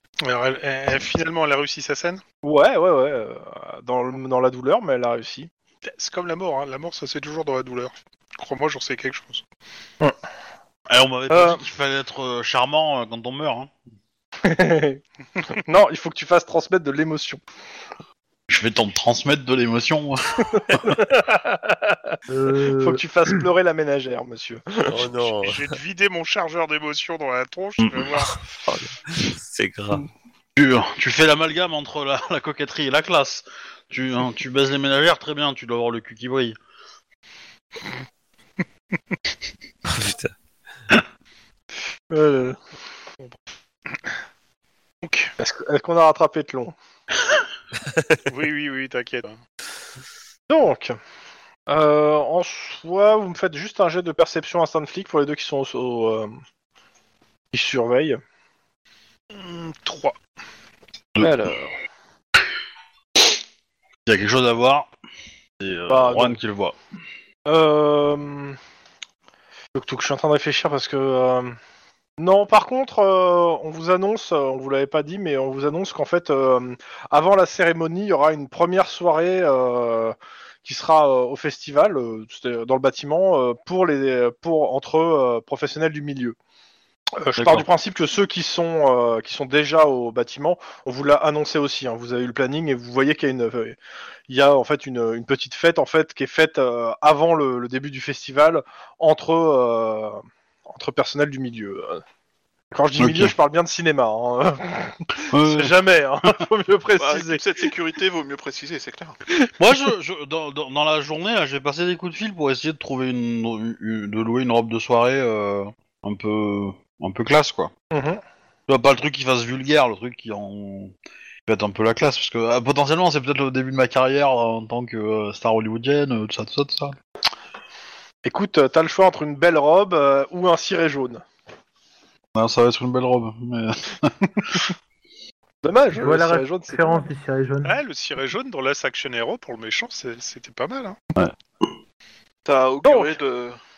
Alors, elle- elle- finalement, elle a réussi sa scène. ouais ouais ouais, euh, dans le- dans la douleur mais elle a réussi. C'est comme la mort, hein. la mort ça c'est toujours dans la douleur. Crois-moi, j'en sais quelque chose. eh, on m'avait pas Euh. dit qu'il fallait être euh, charmant euh, quand on meurt. hein. non, il faut que tu fasses transmettre de l'émotion. Je vais t'en transmettre de l'émotion. moi. Euh, Faut que tu fasses pleurer la ménagère, monsieur. Oh non, J'ai dû vider mon chargeur d'émotion dans la tronche, tu vas voir. c'est Oh, grave. Tu, tu fais l'amalgame entre la, la coquetterie et la classe. Tu, hein, tu baises les ménagères très bien, tu dois avoir le cul qui brille. Putain. Euh, Donc, Est-ce que- est-ce qu'on a rattrapé Tlon oui, oui, oui, t'inquiète. Donc, euh, en soi, vous me faites juste un jet de perception instant flic pour les deux qui sont au, au, euh, qui surveillent. Hmm, 3. Alors, Il y a quelque chose à voir. C'est euh, Bah, Juan qui le voit. euh, donc, donc, je suis en train de réfléchir parce que euh, Non, par contre, euh, on vous annonce, euh, on vous l'avait pas dit, mais on vous annonce qu'en fait, euh, avant la cérémonie, il y aura une première soirée euh, qui sera euh, au festival, euh, c'était dans le bâtiment, euh, pour les, pour entre euh, professionnels du milieu. Euh, je D'accord. pars du principe que ceux qui sont euh, qui sont déjà au bâtiment, on vous l'a annoncé aussi. hein, vous avez eu le planning et vous voyez qu'il y a une, euh, il y a en fait une, une petite fête en fait qui est faite euh, avant le, le début du festival entre euh, entre personnel du milieu. euh. Quand je dis Ok. milieu, je parle bien de cinéma. hein. Euh, C'est jamais, hein. faut mieux Bah, préciser. cette sécurité vaut mieux préciser, c'est clair. Moi, je, je- dans, dans- dans la journée, là, j'ai passé des coups de fil pour essayer de trouver une, une- de louer une robe de soirée euh, un peu, un peu classe, quoi. Mhm. Tu vois, Pas le truc qui fasse vulgaire, le truc qui en qui pète un peu la classe, parce que ah, potentiellement, c'est peut-être le début de ma carrière euh, en tant que euh, star hollywoodienne, euh, tout ça, tout ça, tout ça. Écoute, euh, t'as le choix entre une belle robe euh, ou un ciré jaune. Ouais, ça va être une belle robe. mais- Dommage. Je le vois la ciré jaune, c'est référence du ciré jaune. Ah, le ciré jaune dans Last Action Hero pour le méchant, c'est- c'était pas mal. Hein. T'as auguré de